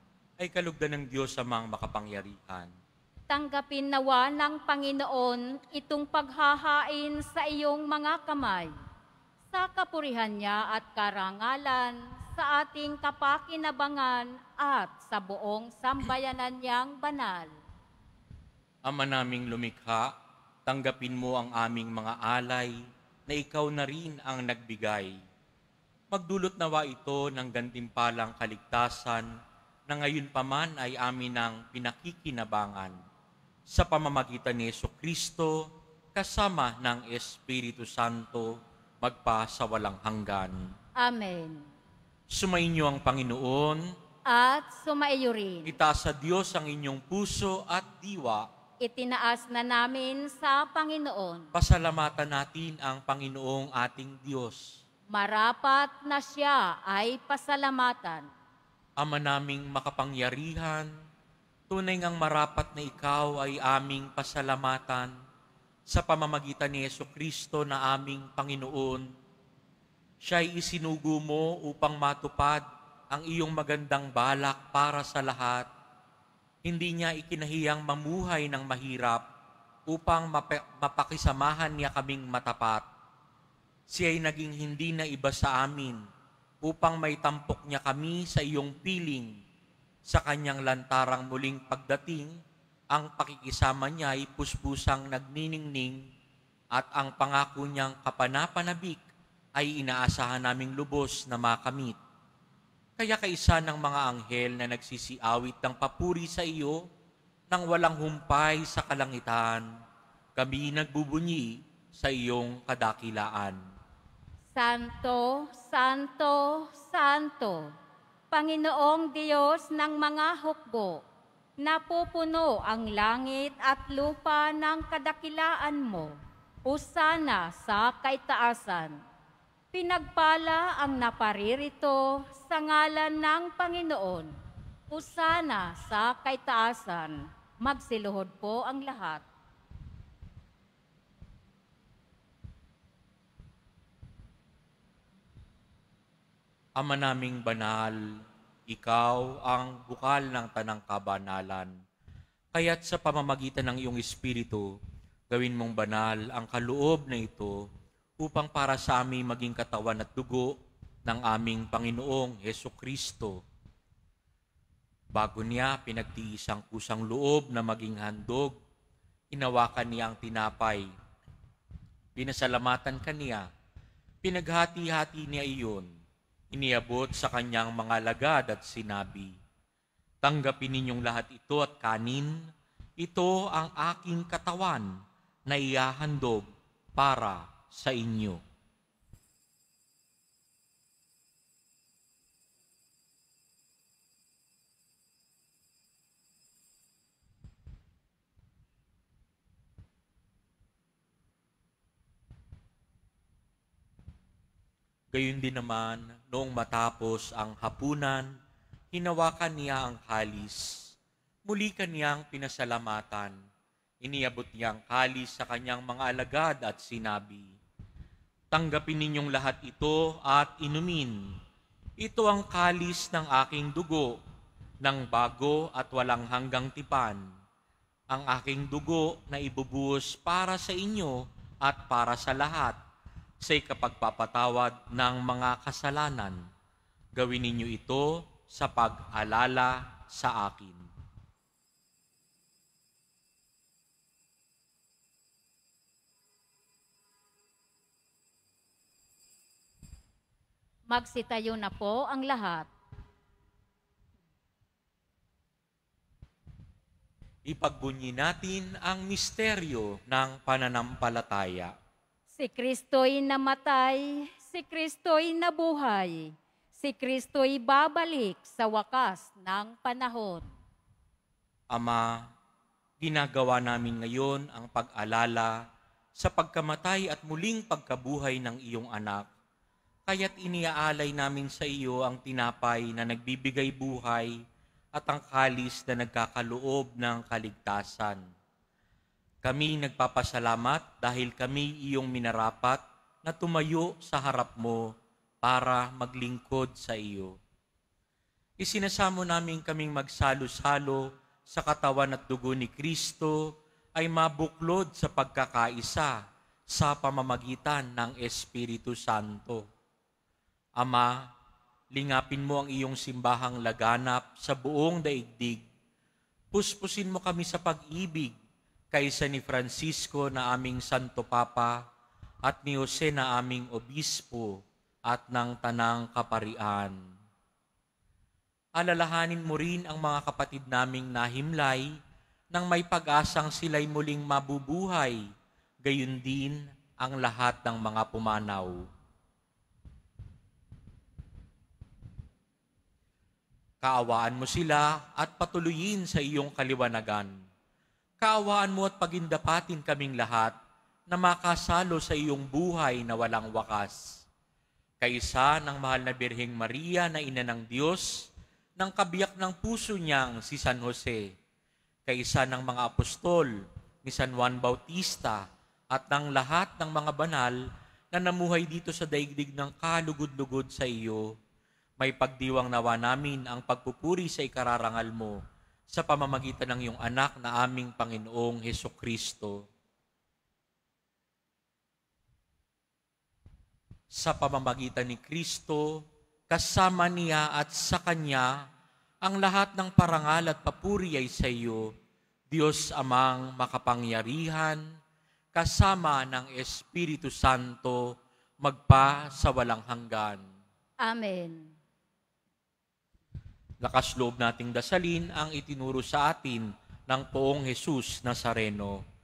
ay kalugdan ng Diyos sa mga makapangyarihan. Tanggapin nawa ng Panginoon itong paghahain sa iyong mga kamay, sa kapurihan niya at karangalan, sa ating kapakinabangan at sa buong sambayanan niyang banal. Ama naming lumikha, tanggapin mo ang aming mga alay na ikaw na rin ang nagbigay. Magdulot nawa ito ng gantimpalang kaligtasan na ngayon pa man ay amin ang pinakikinabangan sa pamamagitan ni Yeso Kristo kasama ng Espiritu Santo magpa sa walang hanggan. Amen. Sumainyo ang Panginoon, At sumaiyo rin. itaas sa Diyos ang inyong puso at diwa Itinaas na namin sa Panginoon. pasalamatan natin ang Panginoong ating Diyos. Marapat na siya ay pasalamatan. Ama naming makapangyarihan, tunay ngang marapat na ikaw ay aming pasalamatan sa pamamagitan ni Yeso Kristo na aming Panginoon. Siya'y isinugo mo upang matupad ang iyong magandang balak para sa lahat. Hindi niya ikinahiyang mamuhay ng mahirap upang mapa- mapakisamahan niya kaming matapat. Siya'y naging hindi na iba sa amin upang may tampok niya kami sa iyong piling. Sa kanyang lantarang muling pagdating, ang pakikisama niya ay puspusang nagniningning at ang pangako niyang kapanapanabik ay inaasahan naming lubos na makamit. Kaya kaisa ng mga anghel na nagsisiawit ng papuri sa iyo nang walang humpay sa kalangitan, kami nagbubunyi sa iyong kadakilaan. Santo, Santo, Santo, Panginoong Diyos ng mga hukbo, napupuno ang langit at lupa ng kadakilaan mo. Usana sa kaitaasan. Pinagpala ang naparirito sa ngalan ng Panginoon. Usana sa kaitaasan. Magsiluhod po ang lahat. Ama naming banal, ikaw ang bukal ng tanang kabanalan. Kaya't sa pamamagitan ng iyong Espiritu, gawin mong banal ang kaloob na ito upang para sa aming maging katawan at dugo ng aming Panginoong Heso Kristo. Bago niya pinagtiis ang kusang loob na maging handog, inawakan niya ang tinapay. Pinasalamatan kaniya, pinaghati-hati niya iyon, iniabot sa kanyang mga lagad at sinabi, Tanggapin ninyong lahat ito at kanin, ito ang aking katawan na iyahandog para sa inyo. Gayun din naman, noong matapos ang hapunan, hinawakan niya ang kalis. Muli kaniyang pinasalamatan. Iniabot niya ang kalis sa kanyang mga alagad at sinabi, Tanggapin ninyong lahat ito at inumin. Ito ang kalis ng aking dugo, ng bago at walang hanggang tipan. Ang aking dugo na ibubuhos para sa inyo at para sa lahat sa ikapagpapatawad ng mga kasalanan. Gawin ninyo ito sa pag-alala sa akin. Magsitayo na po ang lahat. Ipagbunyi natin ang misteryo ng pananampalataya. Si Kristo'y namatay, si Kristo'y nabuhay, si Kristo'y babalik sa wakas ng panahon. Ama, ginagawa namin ngayon ang pag-alala sa pagkamatay at muling pagkabuhay ng iyong anak. Kaya't iniaalay namin sa iyo ang tinapay na nagbibigay buhay at ang kalis na nagkakaloob ng kaligtasan. Kami nagpapasalamat dahil kami iyong minarapat na tumayo sa harap mo para maglingkod sa iyo. Isinasamo namin kaming magsalo-salo sa katawan at dugo ni Kristo ay mabuklod sa pagkakaisa sa pamamagitan ng Espiritu Santo. Ama, lingapin mo ang iyong simbahang laganap sa buong daigdig. Puspusin mo kami sa pag-ibig kaysa ni Francisco na aming Santo Papa at ni Jose na aming Obispo at ng Tanang Kaparian. Alalahanin mo rin ang mga kapatid naming nahimlay nang may pag-asang sila'y muling mabubuhay, gayon din ang lahat ng mga pumanaw. Kaawaan mo sila at patuloyin sa iyong kaliwanagan. Kaawaan mo at pagindapatin kaming lahat na makasalo sa iyong buhay na walang wakas. Kaisa ng mahal na Birheng Maria na ina ng Diyos, ng kabiyak ng puso niyang si San Jose, kaisa ng mga apostol ni San Juan Bautista at ng lahat ng mga banal na namuhay dito sa daigdig ng kalugod-lugod sa iyo, may pagdiwang nawa namin ang pagpupuri sa ikararangal mo sa pamamagitan ng iyong anak na aming Panginoong Heso Kristo. Sa pamamagitan ni Kristo, kasama niya at sa Kanya, ang lahat ng parangal at papuri ay sa iyo, Diyos amang makapangyarihan, kasama ng Espiritu Santo, magpa sa walang hanggan. Amen. Lakas loob nating dasalin ang itinuro sa atin ng poong Jesus Nazareno.